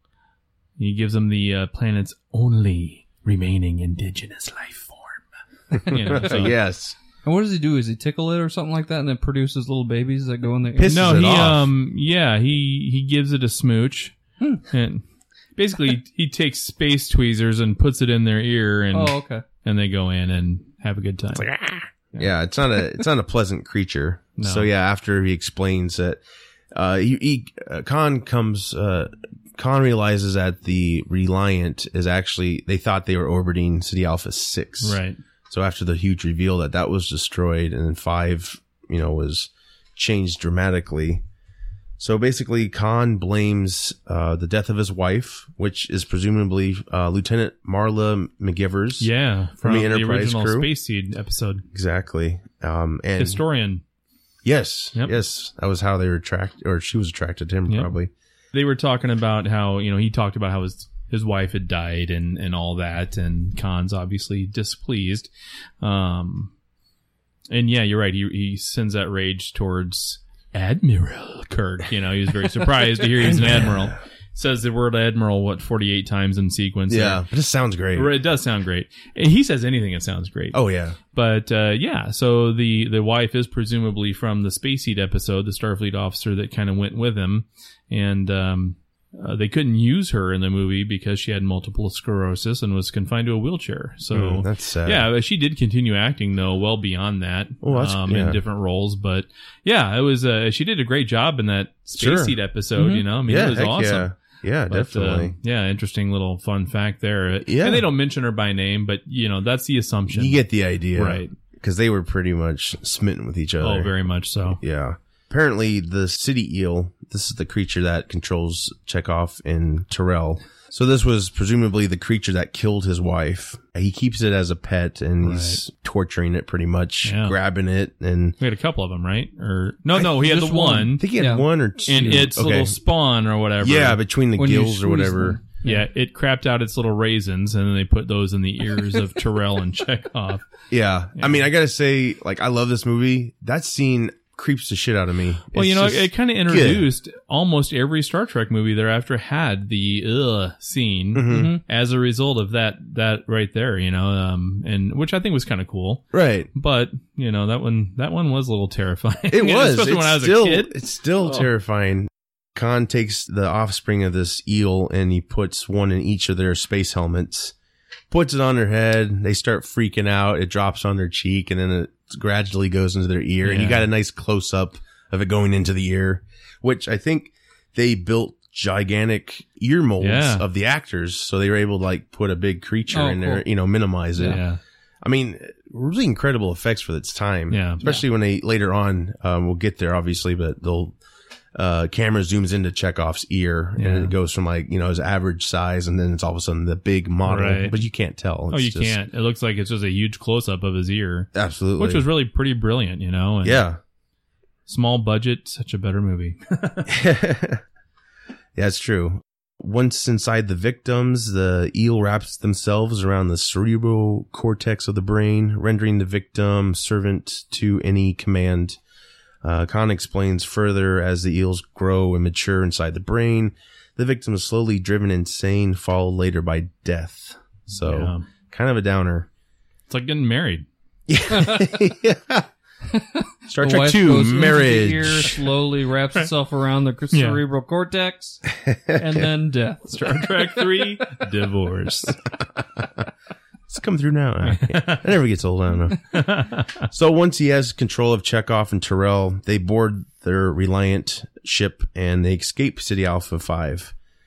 he gives them the uh, planet's only remaining indigenous life form. You know, so- yes. And what does he do? Is he tickle it or something like that, and it produces little babies that go in the Piss- ear? pisses no, it he off. um yeah, he he gives it a smooch. Hmm. and basically he takes space tweezers and puts it in their ear and Oh, okay. and they go in and have a good time. Yeah, it's not a it's not a pleasant creature. No. So yeah, after he explains that, uh, he, he uh, Khan comes. Uh, Khan realizes that the Reliant is actually they thought they were orbiting City Alpha Six. right. So after the huge reveal that that was destroyed, and then five, you know, was changed dramatically. So basically, Khan blames uh, the death of his wife, which is presumably uh, Lieutenant Marla McGivers. Yeah, from, the the, Enterprise original crew. Space Seed episode. exactly. Um, and Historian. Yes, Yep. yes, that was how they were attracted, or she was attracted to him, Yep. probably. They were talking about how, you know, he talked about how his his wife had died and and all that and Khan's obviously displeased. Um and yeah, you're right. He he sends that rage towards Admiral Kirk. You know, he was very surprised to hear he was an admiral. says the word admiral what 48 times in sequence. Yeah, there. it just sounds great. Right, It does sound great. And He says anything, it sounds great. Oh yeah, But uh, yeah, so the the wife is presumably from the space heat episode, the Starfleet officer that kind of went with him, and um, uh, they couldn't use her in the movie because she had multiple sclerosis and was confined to a wheelchair. So Mm, that's sad. Yeah, but she did continue acting though, well beyond that, um, Oh, that's- yeah. in different roles. But yeah, it was uh, she did a great job in that space Sure. Mm-hmm. heat episode. You know, I mean, yeah, it was heck awesome. yeah, yeah, But, definitely. uh, yeah, interesting little fun fact there. Yeah. And they don't mention her by name, but you know, that's the assumption. you get the idea, Right. Because they were pretty much smitten with each other. Oh, very much so. Yeah. Apparently, the city eel. This is the creature that controls Chekhov and Terrell. So this was presumably the creature that killed his wife. He keeps it as a pet, and he's torturing it pretty much, Yeah. grabbing it, and We had a couple of them, right? Or no, Oh, no, he had the just one. one, I think he had Yeah. one or two. and its Okay. little spawn or whatever. yeah, between the When you gills or squeeze whatever. them. yeah, it crapped out its little raisins, and then they put those in the ears of Terrell and Chekhov. Yeah. I mean, I gotta say, like, I love this movie. That scene creeps the shit out of me. Well, It's you know, just- it kind of introduced almost every Star Trek movie thereafter had the ugh scene Mhm. as a result of that that right there, you know, um, and which I think was kind of cool. right. But you know that one that one was a little terrifying. It You know, was. especially it's when I was still, a kid. Oh. It's still terrifying. Khan takes the offspring of this eel and he puts one in each of their space helmets, puts it on their head. They start freaking out. It drops on their cheek and then it gradually goes into their ear. And you Yeah. got a nice close up of it going into the ear, which I think they built gigantic ear molds Yeah. of the actors. So they were able to like put a big creature Oh, in there, cool. you know, minimize it. yeah. I mean, really incredible effects for its time. Yeah. Especially when they later on, um, we'll get there obviously, but they'll, uh, camera zooms into Chekhov's ear Yeah. and it goes from like, you know, his average size and then it's all of a sudden the big model, Right. but you can't tell. Oh, It's you just- can't. It looks like it's just a huge close up of his ear, Absolutely. which was really pretty brilliant, you know. And yeah. Small budget, such a better movie. yeah, it's true. Once inside the victims, the eel wraps themselves around the cerebral cortex of the brain, rendering the victim servant to any command. Uh, Khan explains further as the eels grow and mature inside the brain, the victim is slowly driven insane, followed later by death. So, Yeah. kind of a downer. It's like getting married. Star The Trek wife Two: goes into the ear, Marriage. slowly wraps itself around the cr- Yeah. cerebral cortex, and then death. Star Trek Three, divorce. It's come through now. Ah, It never gets old. I don't know. so once he has control of Chekhov and Terrell, they board their Reliant ship and they escape City Alpha 5.